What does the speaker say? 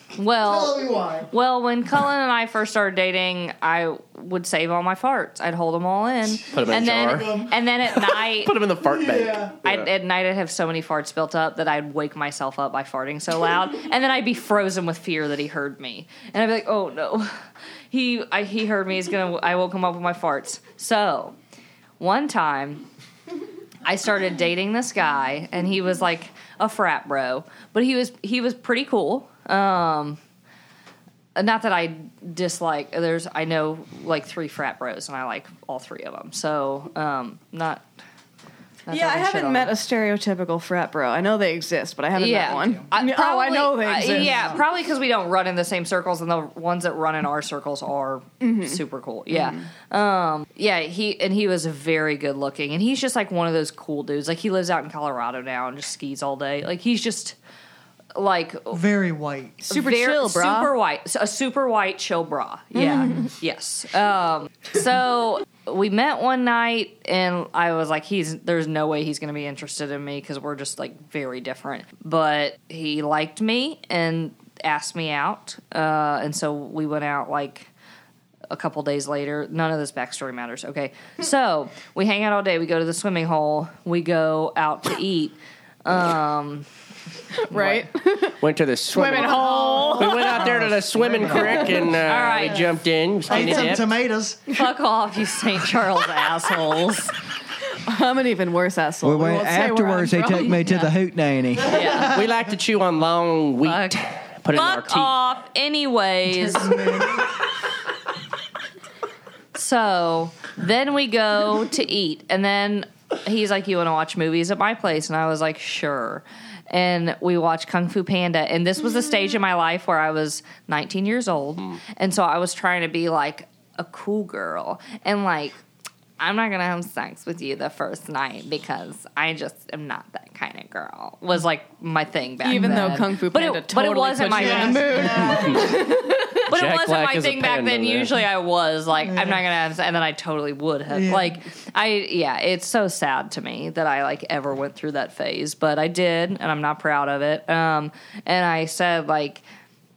Well, Tell me why. Well, when Cullen and I first started dating, I would save all my farts. I'd hold them all in, Put 'em in and a then jar. and then at night, Put them in the fart bank. Yeah. I'd, at night, I'd have so many farts built up that I'd wake myself up by farting so loud, and then I'd be frozen with fear that he heard me, and I'd be like, "Oh no, he I, he heard me. He's gonna. I woke him up with my farts." So, one time, I started dating this guy, and he was like a frat bro, but he was he was pretty cool. Um, not that I dislike. There's I know like three frat bros, and I like all three of them. So, um, not. not yeah, I talking shit haven't on met a stereotypical frat bro. I know they exist, but I haven't met one. I, No, oh, I probably- know they I- exist. yeah, probably because we don't run in the same circles, and the ones that run in our circles are Mhm. super cool. Yeah, Mm-hmm. um, yeah. He and he was very good looking, and he's just like one of those cool dudes. Like he lives out in Colorado now and just skis all day. Like he's just like Very white. very- Super white, a super white chill bra. Yeah. yes. Um, so we met one night, and I was like, "He's there's no way he's gonna be interested in me because we're just like very different." But he liked me and asked me out, uh, and so we went out like a couple days later. None of this backstory matters. Okay. So we hang out all day. We go to the swimming hole. We go out to eat. Um, right. Went to the Swimming hole. We went out there to the swimming creek and uh, All right. we jumped in. Ate some tomatoes. Fuck off, you St. Charles assholes. I'm an even worse asshole. Well, We when- won't say where I'm afterwards, they from. took me to the hoot nanny. Yeah. We like to chew on long wheat. Put it in our Fuck teeth. off, anyways. so then we go to eat, and then he's like, "You want to watch movies at my place?" And I was like, "Sure." And we watched Kung Fu Panda, and this was a stage in my life where I was 19 years old, Hmm. and so I was trying to be like a cool girl and like. I'm not gonna have sex with you the first night because I just am not that kind of girl. Was like my thing back Even then. though Kung Fu But it- Panda but it totally wasn't puts my you in the mood. But Jack it wasn't Black my is a thing back panda, then. man. Usually I was like, I'm not gonna have, and then I totally would have. Yeah. Like, I yeah, it's so sad to me that I like ever went through that phase, but I did, and I'm not proud of it. Um, and I said like.